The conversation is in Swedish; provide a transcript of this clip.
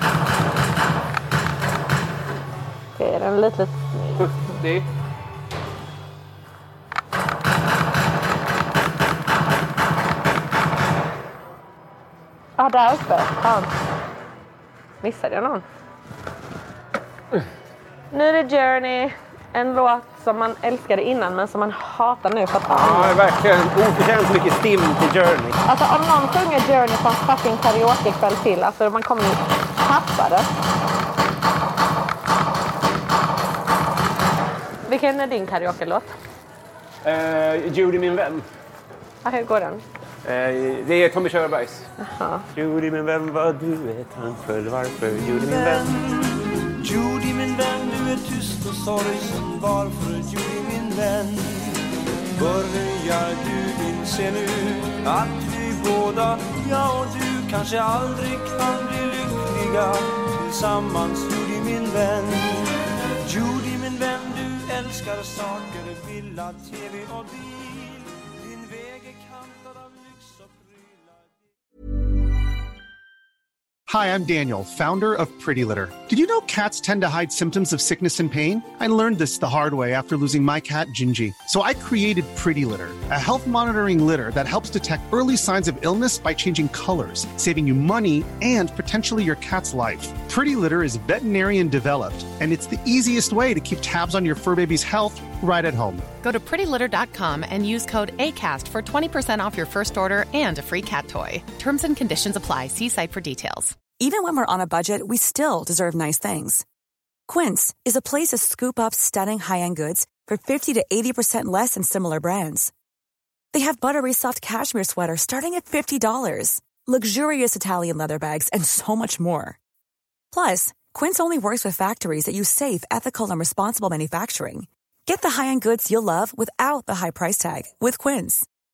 Okej, den är lite, lite sned. 70. Ja, ah, där uppe. Fan. Missade jag någon? Nu är det Journey. En låt som man älskade innan men som man hatar nu för att Ja, det är verkligen oförtjänt mycket stim till Journey. Alltså om någon sjunger Journey på en fucking karaokekväll till, alltså man kommer ju tappa det. Vilken är din karaoke-låt? Uh, Judy min vän. Ja, Ah, hur går den? Eh, det är Tommy Körbergs. Jaha. Judy min vän vad du är tankfull. Varför? Judy min vän. Judy min vän, du är tyst och sorgsen Varför Judy min vän? Börjar du inse nu att vi båda, jag och du kanske aldrig kan bli lyckliga tillsammans Judy min vän Judy min vän, du älskar saker, villa, tv och bil Din väg är kantad av lyx och prylar Hi, I'm Daniel, founder of Pretty Litter. Did you know cats tend to hide symptoms of sickness and pain? I learned this the hard way after losing my cat, Gingy. So I created Pretty Litter, a health monitoring litter that helps detect early signs of illness by changing colors, saving you money and potentially your cat's life. Pretty Litter is veterinarian developed, and it's the easiest way to keep tabs on your fur baby's health right at home. Go to prettylitter.com and use code ACAST for 20% off your first order and a free cat toy. Terms and conditions apply. See site for details. Even when we're on a budget, we still deserve nice things. Quince is a place to scoop up stunning high-end goods for 50 to 80% less than similar brands. They have buttery soft cashmere sweaters starting at $50, luxurious Italian leather bags, and so much more. Plus, Quince only works with factories that use safe, ethical, and responsible manufacturing. Get the high-end goods you'll love without the high price tag with Quince.